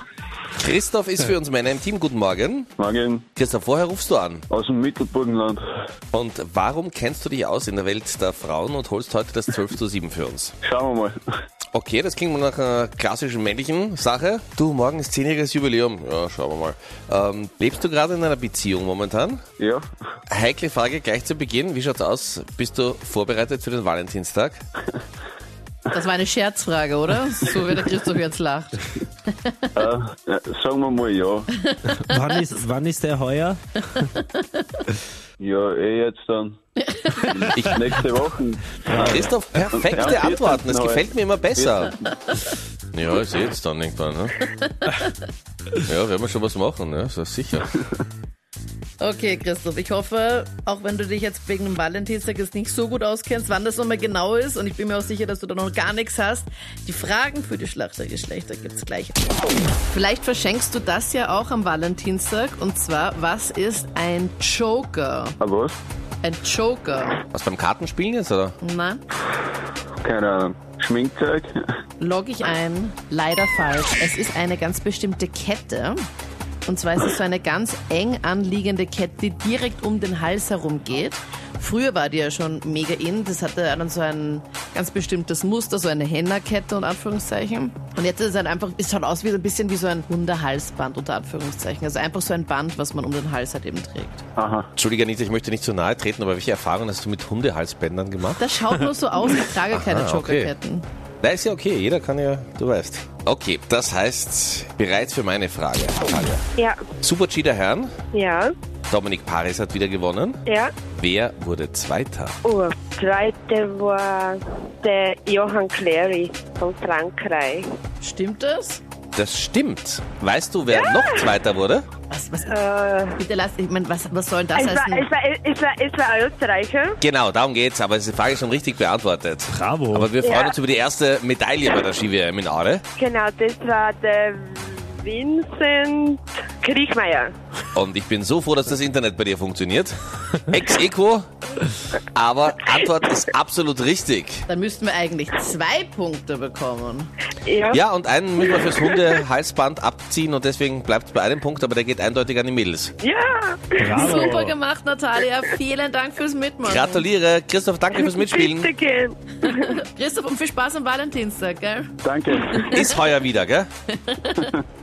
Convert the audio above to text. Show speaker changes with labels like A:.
A: Christoph ist für uns Männer im Team. Guten Morgen.
B: Morgen
A: Christoph, woher rufst du an?
B: aus dem Mittelburgenland.
A: Und warum kennst du dich aus in der Welt der Frauen und holst heute das 12 zu 7 für uns?
B: Schauen wir mal.
A: Okay, das klingt mal nach einer klassischen männlichen Sache. Du, morgen ist zehnjähriges Jubiläum. Ja, schauen wir mal. Ähm, lebst du gerade in einer Beziehung momentan?
B: Ja,
A: Heikle Frage gleich zu Beginn. Wie schaut's aus? Bist du vorbereitet für den Valentinstag?
C: Das war eine Scherzfrage, oder? So wie der Christoph jetzt lacht.
B: ja, Äh, sagen wir mal ja.
D: Wann ist, wann ist der heuer?
B: Ja, eh jetzt dann.
A: Ich-
B: Nächste Woche.
A: Christoph, perfekte
B: Ja, am
A: Antworten. Das
B: 14.
A: gefällt mir immer besser. Ja, ich sehe es dann irgendwann. Ne? Ja, werden wir schon was machen, ne? Das ist sicher.
C: Okay, Christoph, ich hoffe, auch wenn du dich jetzt wegen dem Valentinstag jetzt nicht so gut auskennst, wann das nochmal genau ist, und ich bin mir auch sicher, dass du da noch gar nichts hast, die Fragen für die Schlachtergeschlechter gibt's gleich. Vielleicht verschenkst du das ja auch am Valentinstag, und zwar, was ist ein Joker?
B: Aber was?
C: Ein Joker.
A: Was beim Kartenspielen jetzt, oder?
C: Na,
B: Keine Ahnung. Schminkzeug?
C: log ich ein. Leider falsch. Es ist eine ganz bestimmte Kette. Und zwar ist es so eine ganz eng anliegende Kette, die direkt um den Hals herum geht. Früher war die ja schon mega in. Das hatte dann so ein ganz bestimmtes Muster, so eine Henna-Kette und Anführungszeichen. Und jetzt ist es halt einfach, es schaut aus wie so ein bisschen wie so ein Hundehalsband unter Anführungszeichen. Also einfach so ein Band, was man um den Hals halt eben trägt.
B: Aha.
A: Entschuldige, Anita, ich möchte nicht zu nahe treten, aber welche Erfahrungen hast du mit Hundehalsbändern gemacht?
C: Das schaut nur so aus, ich trage keine
A: Aha, okay.
C: Jokerketten.
A: Na, ist ja okay, jeder kann ja, du weißt. Okay, das heißt, bereit für meine Frage. Natalia.
E: Ja.
A: Super Cheater Herrn,
E: Ja.
A: Dominik Paris hat wieder gewonnen.
E: Ja.
A: Wer wurde Zweiter?
E: Oh, zweite war der Johann Clary von Frankreich.
C: Stimmt das?
A: Das stimmt. Weißt du, wer noch Zweiter wurde?
C: Was, was,
E: Äh,
C: bitte lass, ich meine, was, was soll das
E: es, war,
C: heißen?
E: es, war, es, war, es war Österreicher.
A: Genau, darum geht's, aber ist die Frage schon richtig beantwortet.
D: Bravo.
A: Aber wir freuen
E: Ja.
A: uns über die erste Medaille bei der Ski-WM in Aare.
E: Genau, das war der Vincent Kriechmeier.
A: Und ich bin so froh, dass das Internet bei dir funktioniert. Ex-Equo. Aber Antwort ist absolut richtig.
C: Dann müssten wir eigentlich zwei Punkte bekommen.
E: Ja.
A: Ja, und einen müssen wir fürs Hunde-Halsband abziehen und deswegen bleibt es bei einem Punkt, aber der geht eindeutig an die Mädels.
E: ja.
D: Bravo.
C: Super gemacht, Natalia. Vielen Dank fürs Mitmachen.
A: Gratuliere. Christoph, danke fürs Mitspielen.
E: Bitte gehen.
C: Christoph, und viel Spaß am Valentinstag, gell?
B: Danke.
A: Ist heuer wieder, gell?